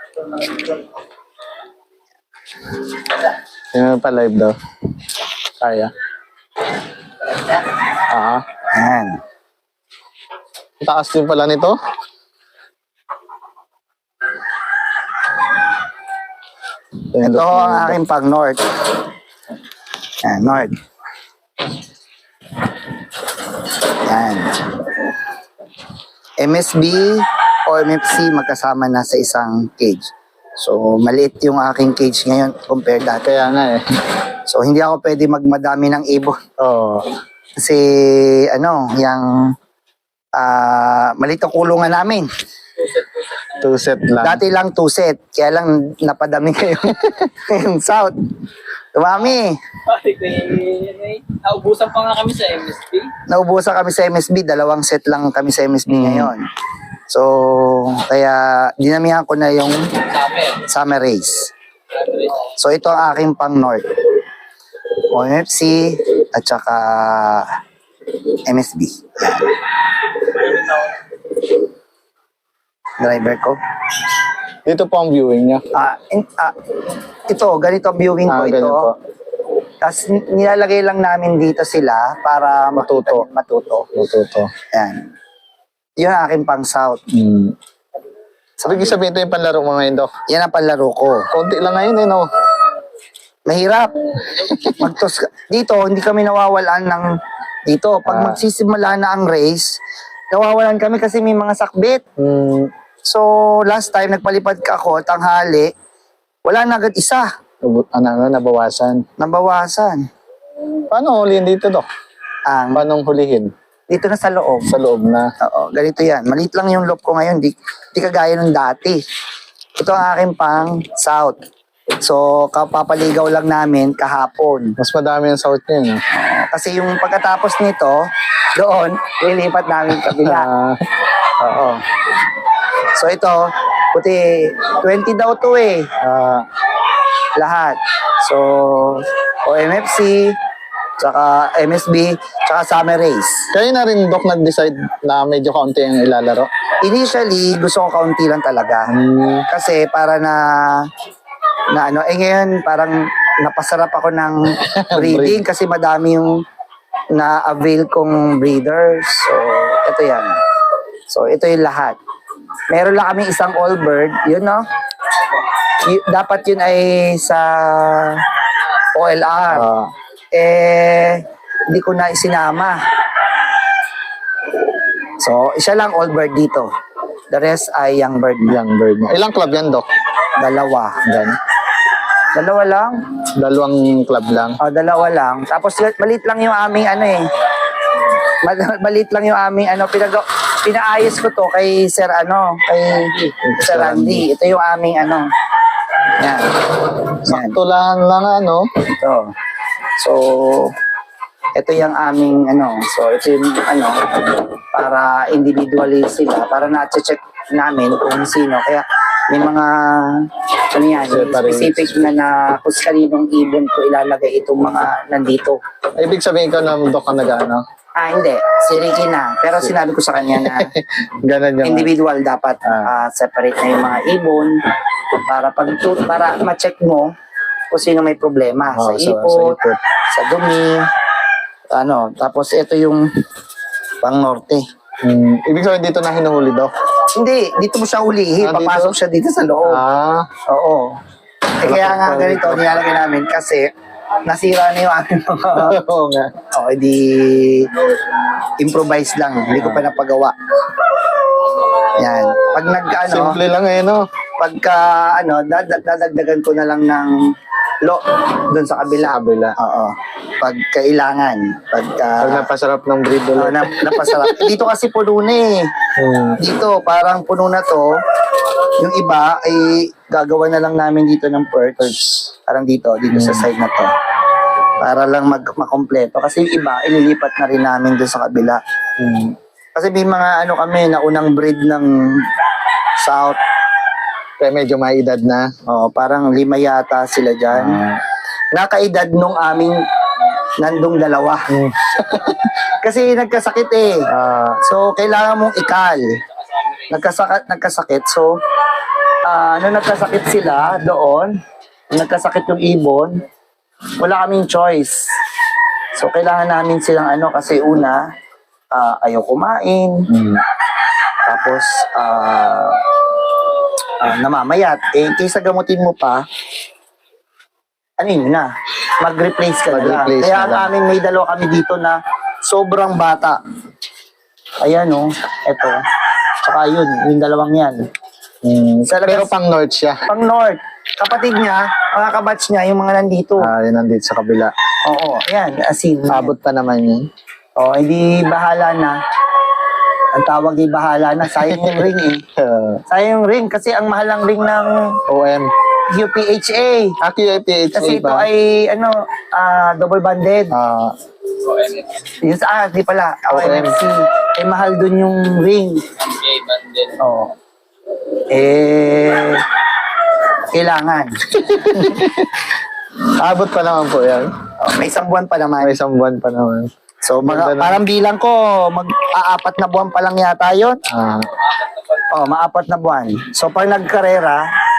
yun pa live daw. Kaya. Ah, Ayan. taas din pala nito. Ito ang aking pang north. Yan, north. Yan. MSB o MFC magkasama na sa isang cage. So, maliit yung aking cage ngayon compared dati. Kaya nga eh. So, hindi ako pwede magmadami ng ibon. Oo. Kasi, ano, yung ah maliit ang kulungan namin. Two set lang. Dati lang two set, kaya lang napadami kayo yung south. Tumami. Pare, kaya eh, naubusan pa nga kami sa MSP. Naubusan kami sa MSB, dalawang set lang kami sa MSB ngayon. So, kaya dinamihan ko na yung Summer. summer race. So, ito ang aking pang north. OMFC at saka MSB. Driver ko. Dito po ang viewing niya. Ah, in- ah, ito, ganito ang viewing ko Ah, ito. ganyan po. Tapos nilalagay lang namin dito sila para matuto. Matuto. Tututo. Yan. Yun ang aking pang south. Hmm. So, ibig sabihin ito yung panlaro mo ngayon, Dok. Yan ang panlaro ko. Konti lang ngayon eh, no? Mahirap. Magtos Dito, hindi kami nawawalan ng dito. Pag Ah. magsisimula na ang race, nawawalan kami kasi may mga sakbit. Hmm. So, last time, nagpalipad ka ako, tanghali, wala na agad isa. Ano, ano, nabawasan. Nabawasan. Paano hulihin dito, Dok? Ang, Paano hulihin? dito na sa loob. Sa loob na. Oo, ganito yan. Maliit lang yung loop ko ngayon. Di, di kagaya nung dati. Ito ang aking pang south. So, kapapaligaw lang namin kahapon. Mas madami yung south niya, no? Kasi yung pagkatapos nito, doon, lilipat namin kabila. Ah, Oo. So, ito, puti, 20 daw to eh. ah, Lahat. So, OMFC, tsaka MSB, tsaka Summer Race. kayo na rin, Dok, nag-decide na medyo kaunti ang ilalaro. Initially, gusto ko kaunti lang talaga. Hmm. Kasi para na na ano, eh ngayon parang napasarap ako ng breeding kasi madami yung na-avail kong breeders. So, ito yan. So, ito yung lahat. Meron lang kami isang all bird, yun no? Y- dapat yun ay sa OLR. Ah, eh, hindi ko na isinama. So, isa lang all bird dito. The rest ay young bird young bird. Ilang club yan, Dok? Dalawa. Yan. Dalawa lang? Dalawang club lang. O, dalawa lang. Tapos malit lang yung aming ano eh. Mal- Malit lang yung aming ano. Pinag pinaayos ko to kay Sir ano, kay Sir Randy. Ito yung aming ano. Yan. Yan. Sakto lang lang, ano? Ito. So, ito yung aming ano. So, ito yung ano, para individually sila, para na-check namin kung sino. Kaya, may mga, ano yan, specific na na kung kaninong ibon ko ilalagay itong mga nandito. Ay, ibig sabihin ko na, Dok, ka nag-ano? Ah, hindi. Si Ricky na. Pero sinabi ko sa kanya na Ganon yung... individual dapat Ah. ah, separate na yung mga ibon para pag para ma-check mo kung sino may problema Oh, sa sa- sa ipot, ipot. sa dumi, ano, tapos ito yung pang norte. Hmm, ibig sabihin dito na hinuhuli, Dok? Hindi, dito mo siya Ah, hulihin, dito? papasok siya dito sa loob. Ah, Oo. Eh, kaya nga ganito, nilalagay namin kasi nasira na yung aming mga oo nga. O, di improvise lang. Hindi ko pa napagawa. Yan. Pag nag, ano, Simple lang eh, no? pagka, ano, dad- dadagdagan ko na lang ng lo doon sa kabila. Sa kabila. Oo. Pag kailangan, pagka Pag napasarap ng breed ulit. na, napasarap. Dito kasi puno na eh. Hmm. Dito, parang puno na to. Yung iba ay gagawa na lang namin dito ng perch. Parang dito, dito sa side na to. Para lang mag makompleto. Kasi yung iba, ililipat na rin namin doon sa kabila. Hmm. Kasi may mga ano kami, na unang breed ng South. Kaya medyo may edad na. Oh, parang lima yata sila dyan. Ah. Nakaedad nung aming nandong dalawa. Kasi nagkasakit eh. Ah, So, kailangan mong ikal. Nagkasakit, nagkasakit. So, ah nung nagkasakit sila doon, nagkasakit yung ibon, wala kaming choice. So, kailangan namin silang ano, kasi una, ah, ayaw kumain, hmm. tapos, ah, ah, namamayat. Eh, kaysa gamutin mo pa, ano yun na, mag-replace ka na. Mag-replace Kaya na ang lang. amin may dalawa kami dito na sobrang bata. Ayan oh, eto. Tsaka yun, yung dalawang yan. Hmm. Talaga- Pero pang north siya. Pang North, kapatid niya, mga kabatch niya, yung mga nandito. Ah, yun nandito sa kabila. Oo, ayan, asin. Abot pa naman yun. Oo, hindi bahala na. Ang tawag di bahala na, sayang yung ring eh. Uh, Sayang yung ring kasi ang mahal ng ring ng OM. UPHA. Ah, QIPHA Kasi ito ba? ay ano, ah, double banded. Ah, Yung sa ah, di pala, OMC. Eh mahal dun yung ring. Oo. Eh kailangan. abot pa naman po yan. Oh, may isang buwan pa naman. May isang buwan pa naman. So mga, na. parang bilang ko, mag-aapat na buwan pa lang yata yon. Ah, Oh, maapat na buwan. So pag nagkarera,